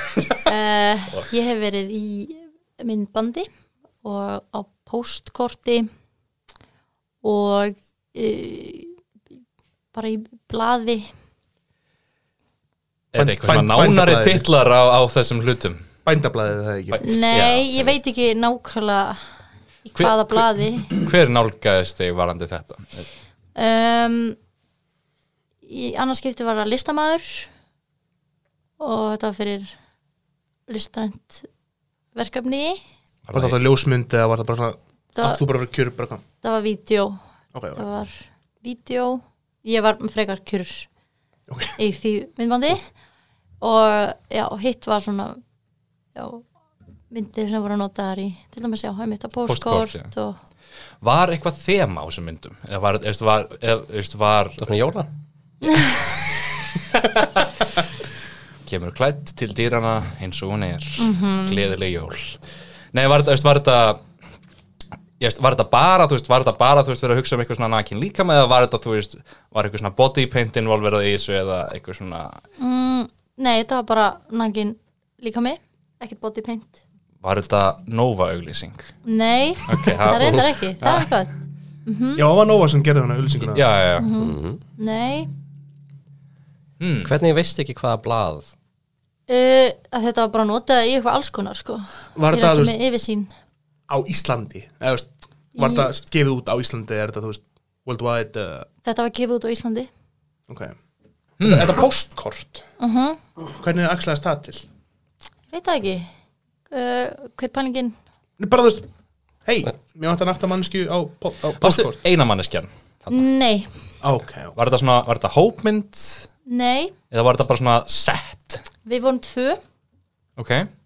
Eh, ég hef verið í myndbandi og á postkorti og uh, bara í blaði Er Bænd- eitthvað svona bænd- nánari bændablaðið. titlar á, á þessum hlutum? Bændablaðið það ekki. Bæ- nei, ég veit ekki nákvæmlega í Hver- hvaða hver- blaði Hver nálgæðist þig varandi þetta? um, í annars skipti var það listamaður og þetta var fyrir listrænt verkefni Var það þá ljósmynd eða var það bara svona... Ah, það, Átt þú bara að vera kjör bara kom. það var vídeo Ok, ok. það var vídeo ég var frekar kjur Ok. í því myndbandi og já, hitt var svona já, myndir sem voru notaðar í til dæmis já, heimitt að Póstkort, postkort já. og Var eitthvað þema á þessum myndum? Eða var, eða, var, eða, eða, var Það er svona jóla kemur klætt til dýrana eins og hún er gleðileg jól Nei, var þetta, þú veist, var þetta ég veist, var þetta bara, þú veist, var þetta bara þú veist, verið að hugsa um eitthvað svona nakin líka með eða var þetta, þú veist, var eitthvað svona body paint involverað í þessu eða eitthvað svona mm, nei, þetta var bara nangin líka mig, ekkert body paint var þetta Nova auglýsing nei, Ok, það það reyndar ekki það var eitthvað, Já, það var Nóa sem gerði hana auðlýsinguna. Já, já, já, nei Hvernig veist ekki hvaða blað uh, að þetta var bara notað í eitthvað alls konar sko, Var ég er þetta, þú ekki veist, með yfirsýn á Íslandi? Eða, þú veist, var þetta gefið út á Íslandi? Er þetta, þú veist, worldwide? Uh, þetta var gefið út á Íslandi ok. Þetta, þetta postkort. uh Hvernig axlaðist það til? ég veit það ekki uh, hver pælingin Nei, Bara, þú veist, hei, mér vantar nátt að mannsku á, po- á Varstu postkort. einamanneskjan nei, Ok, ok. Var þetta svona, var þetta hópmynd Nei, eða var þetta bara svona set við vorum tvö Ok,